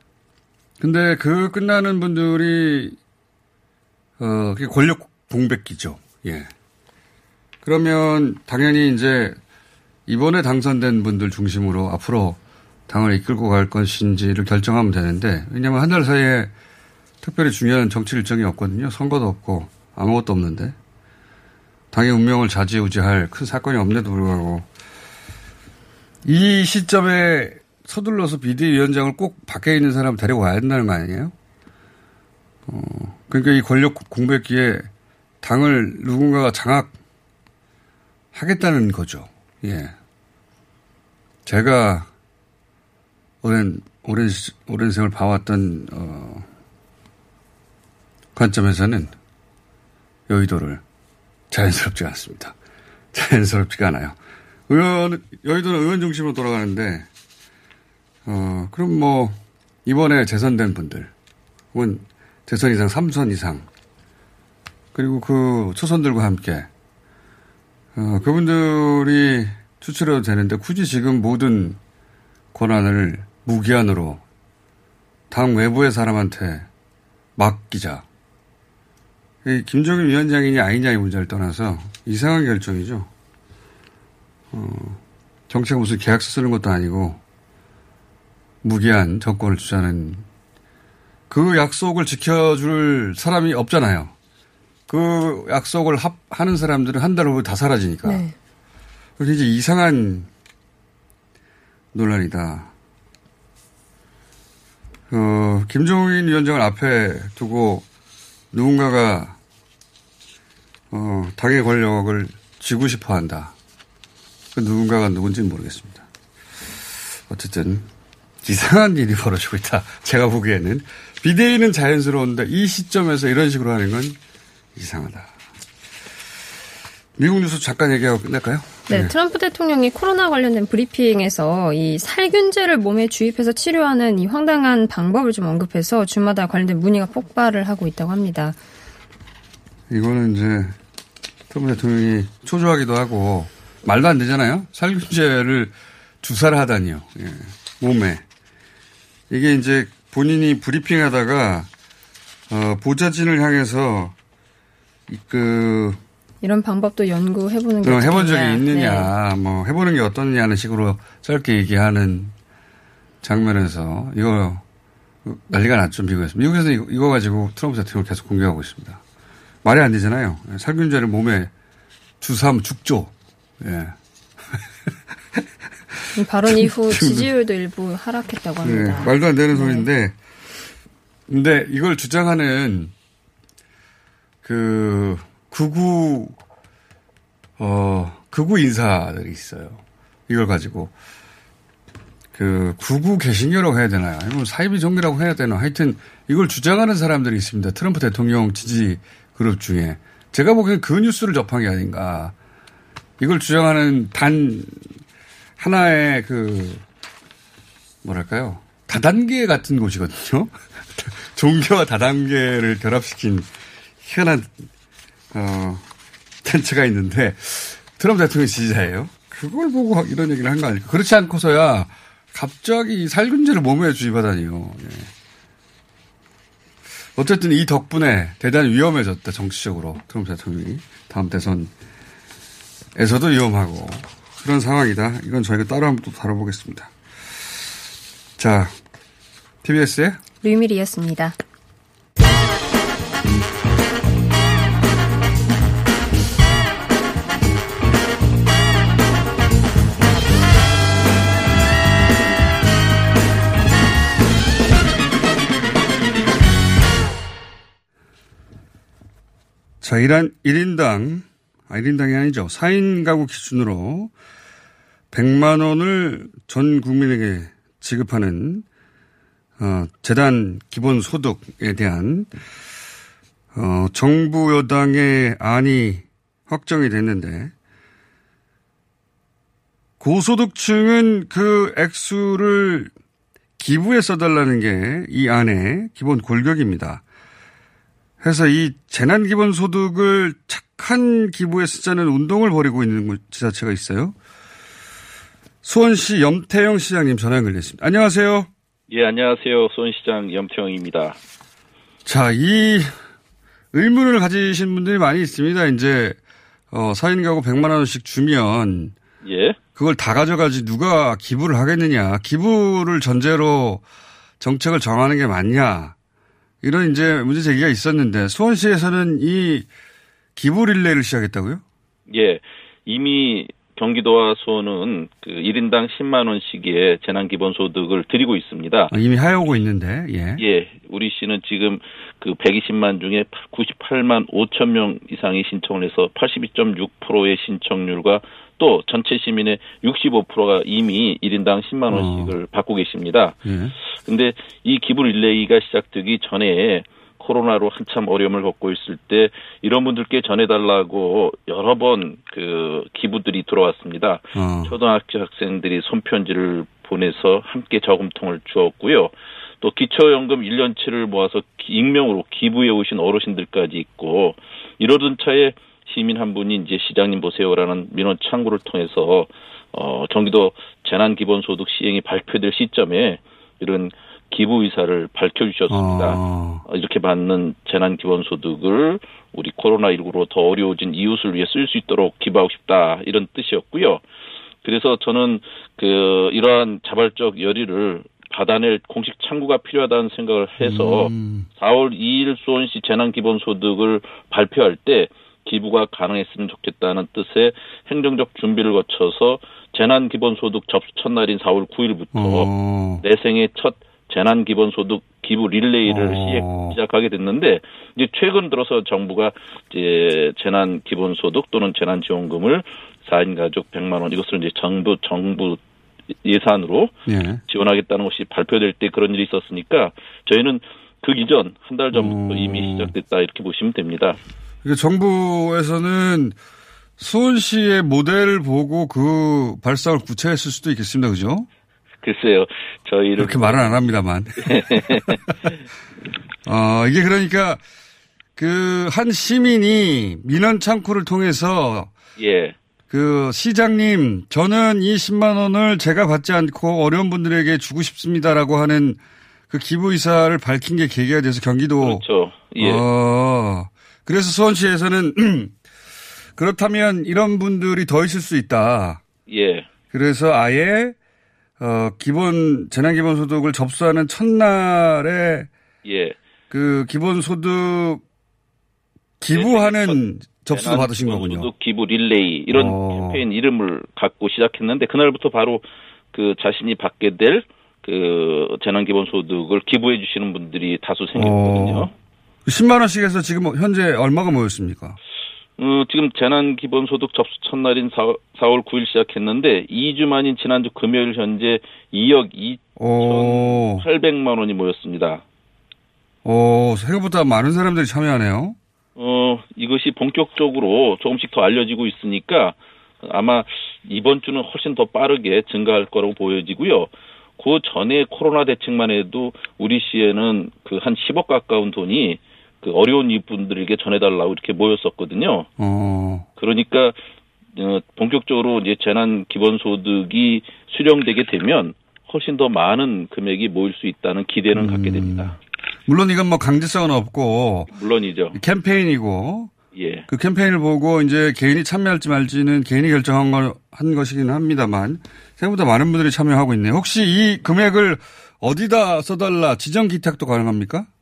근데 그 끝나는 분들이, 어, 그게 권력 공백기죠. 예. 그러면 당연히 이제 이번에 당선된 분들 중심으로 앞으로 당을 이끌고 갈 것인지를 결정하면 되는데 왜냐하면 한 달 사이에 특별히 중요한 정치 일정이 없거든요. 선거도 없고 아무것도 없는데 당의 운명을 좌지우지할 큰 사건이 없는데도 불구하고 이 시점에 서둘러서 비대위원장을 꼭 밖에 있는 사람을 데리고 와야 된다는 거 아니에요? 어, 그러니까 이 권력 공백기에 당을 누군가가 장악하겠다는 거죠. 예. 제가 오랜, 오랜, 오랜 세월 봐왔던, 어, 관점에서는 여의도를 자연스럽지가 않습니다. 자연스럽지가 않아요. 의원, 여의도는 의원 중심으로 돌아가는데, 어, 그럼 뭐, 이번에 재선된 분들, 혹은 재선 이상 3선 이상, 그리고 그 초선들과 함께, 어, 그분들이 추출해도 되는데 굳이 지금 모든 권한을 무기한으로 당 외부의 사람한테 맡기자. 이 김종인 위원장이냐 아니냐의 문제를 떠나서 이상한 결정이죠. 어, 정치가 무슨 계약서 쓰는 것도 아니고 무기한 정권을 주자는 그 약속을 지켜줄 사람이 없잖아요. 그 약속을 합, 하는 사람들은 한 달 후에 다 사라지니까. 네. 그래서 이제 이상한 논란이다. 어, 김종인 위원장을 앞에 두고 누군가가 어, 당의 권력을 쥐고 싶어 한다. 그 누군가가 누군지는 모르겠습니다. 어쨌든 이상한 일이 벌어지고 있다. 제가 보기에는 비대위는 자연스러운데 이 시점에서 이런 식으로 하는 건 이상하다. 미국 뉴스 잠깐 얘기하고 끝낼까요? 네, 네, 트럼프 대통령이 코로나 관련된 브리핑에서 이 살균제를 몸에 주입해서 치료하는 이 황당한 방법을 좀 언급해서 주마다 관련된 문의가 폭발을 하고 있다고 합니다. 이거는 이제 트럼프 대통령이 초조하기도 하고 말도 안 되잖아요. 살균제를 주사를 하다니요. 예, 몸에. 이게 이제 본인이 브리핑 하다가 어, 보좌진을 향해서 그 이런 방법도 연구해보는 게 어, 해본 적이 있느냐, 네. 뭐 해보는 게 어떠냐는 식으로 짧게 얘기하는 장면에서 이거 난리가 났죠 미국에서. 미국에서 이거, 이거 가지고 트럼프 대통령을 계속 공격하고 있습니다. 말이 안 되잖아요. 살균제를 몸에 주사하면 죽죠. 예. 발언 이후 지지율도 일부 하락했다고 합니다. 네, 말도 안 되는 네. 소리인데, 근데 이걸 주장하는 그 극우 어 극우 인사들이 있어요. 이걸 가지고 그 극우 개신교라고 해야 되나요? 아니면 사이비 종교라고 해야 되나? 하여튼 이걸 주장하는 사람들이 있습니다. 트럼프 대통령 지지 그룹 중에 제가 보기엔 그 뉴스를 접한 게 아닌가. 이걸 주장하는 단 하나의 그 뭐랄까요 다단계 같은 곳이거든요. 종교와 다단계를 결합시킨 희한한 어, 단체가 있는데 트럼프 대통령 지지자예요. 그걸 보고 이런 얘기를 한 거 아닐까. 그렇지 않고서야 갑자기 살균제를 몸에 주입하다니요. 예. 어쨌든 이 덕분에 대단히 위험해졌다, 정치적으로. 트럼프 대통령이. 다음 대선에서도 위험하고. 그런 상황이다. 이건 저희가 따로 한번 또 다뤄보겠습니다. 자, TBS의 류미리였습니다. 자, 이란 1인당, 아, 1인당이 아니죠. 4인 가구 기준으로 100만 원을 전 국민에게 지급하는 어, 재단 기본 소득에 대한 어, 정부 여당의 안이 확정이 됐는데 고소득층은 그 액수를 기부에 써달라는 게 이 안의 기본 골격입니다. 그래서 이 재난기본소득을 착한 기부에 쓰자는 운동을 벌이고 있는 지자체가 있어요. 수원시 염태영 시장님 전화 연결됐습니다. 안녕하세요. 예, 안녕하세요. 수원시장 염태영입니다. 자, 이 의문을 가지신 분들이 많이 있습니다. 이제 어, 4인 가구 100만 원씩 주면 예. 그걸 다 가져가지 누가 기부를 하겠느냐. 기부를 전제로 정책을 정하는 게 맞냐. 이런 이제 문제 제기가 있었는데 수원시에서는 이 기부 릴레이를 시작했다고요? 예. 이미 경기도와 수원은 그 1인당 10만 원씩의 재난 기본 소득을 드리고 있습니다. 아, 이미 하여오고 있는데, 예. 예, 우리 시는 지금 그 120만 중에 98만 5천 명 이상이 신청을 해서 82.6%의 신청률과 또 전체 시민의 65%가 이미 1인당 10만 원씩을 받고 계십니다. 예. 근데 이 기부 릴레이가 시작되기 전에 코로나로 한참 어려움을 겪고 있을 때 이런 분들께 전해달라고 여러 번 그 기부들이 들어왔습니다. 어. 초등학교 학생들이 손편지를 보내서 함께 저금통을 주었고요. 또 기초연금 1년치를 모아서 기- 익명으로 기부해 오신 어르신들까지 있고 이러던 차에 시민 한 분이 이제 시장님 보세요라는 민원 창구를 통해서 어 경기도 재난 기본소득 시행이 발표될 시점에 이런 기부 의사를 밝혀주셨습니다. 어. 어, 이렇게 받는 재난 기본소득을 우리 코로나19로 더 어려워진 이웃을 위해 쓸 수 있도록 기부하고 싶다 이런 뜻이었고요. 그래서 저는 그 이러한 자발적 열의를 받아낼 공식 창구가 필요하다는 생각을 해서 음. 4월 2일 수원시 재난 기본소득을 발표할 때 기부가 가능했으면 좋겠다는 뜻의 행정적 준비를 거쳐서 재난 기본소득 접수 첫날인 4월 9일부터 어. 내 생애 첫 재난 기본소득 기부 릴레이를 어. 시작, 시작하게 됐는데 이제 최근 들어서 정부가 이제 재난 기본소득 또는 재난 지원금을 4인 가족 100만 원 이것을 이제 정부 정부 예산으로 예. 지원하겠다는 것이 발표될 때 그런 일이 있었으니까 저희는 그 이전 한 달 전부터 음. 이미 시작됐다 이렇게 보시면 됩니다. 그러니까 정부에서는 수원시의 모델을 보고 그 발상을 구체했을 수도 있겠습니다. 그죠? 글쎄요, 저희를 그렇게 말은 안 합니다만. 어, 이게 그러니까 그 한 시민이 민원 창구를 통해서 예, 그 시장님 저는 이 10만 원을 제가 받지 않고 어려운 분들에게 주고 싶습니다라고 하는 그 기부 의사를 밝힌 게 계기가 돼서 경기도 그렇죠. 예, 어, 그래서 수원시에서는 그렇다면 이런 분들이 더 있을 수 있다. 예, 그래서 아예 어 기본 재난 기본 소득을 접수하는 첫날에 예. 그 기본 소득 기부하는 접수도 재난 받으신 기본소득 거군요. 기부 릴레이 이런 어. 캠페인 이름을 갖고 시작했는데 그날부터 바로 그 자신이 받게 될 그 재난 기본 소득을 기부해 주시는 분들이 다수 생겼거든요. 10만 원씩 해서 지금 현재 얼마가 모였습니까? 어, 지금 재난 기본 소득 접수 첫날인 4, 4월 9일 시작했는데 2주 만인 지난주 금요일 현재 2억 오, 2,800만 원이 모였습니다. 오, 생각보다 많은 사람들이 참여하네요. 어, 이것이 본격적으로 조금씩 더 알려지고 있으니까 아마 이번 주는 훨씬 더 빠르게 증가할 거라고 보여지고요. 그 전에 코로나 대책만 해도 우리 시에는 그 한 10억 가까운 돈이 그 어려운 이분들에게 전해달라고 이렇게 모였었거든요. 어, 그러니까 어, 본격적으로 이제 재난 기본소득이 수령되게 되면 훨씬 더 많은 금액이 모일 수 있다는 기대는 갖게 됩니다. 물론 이건 뭐 강제성은 없고 물론이죠. 캠페인이고 예. 그 캠페인을 보고 이제 개인이 참여할지 말지는 개인이 결정한 거, 한 것이긴 합니다만 생각보다 많은 분들이 참여하고 있네요. 혹시 이 금액을 어디다 써달라 지정 기탁도 가능합니까?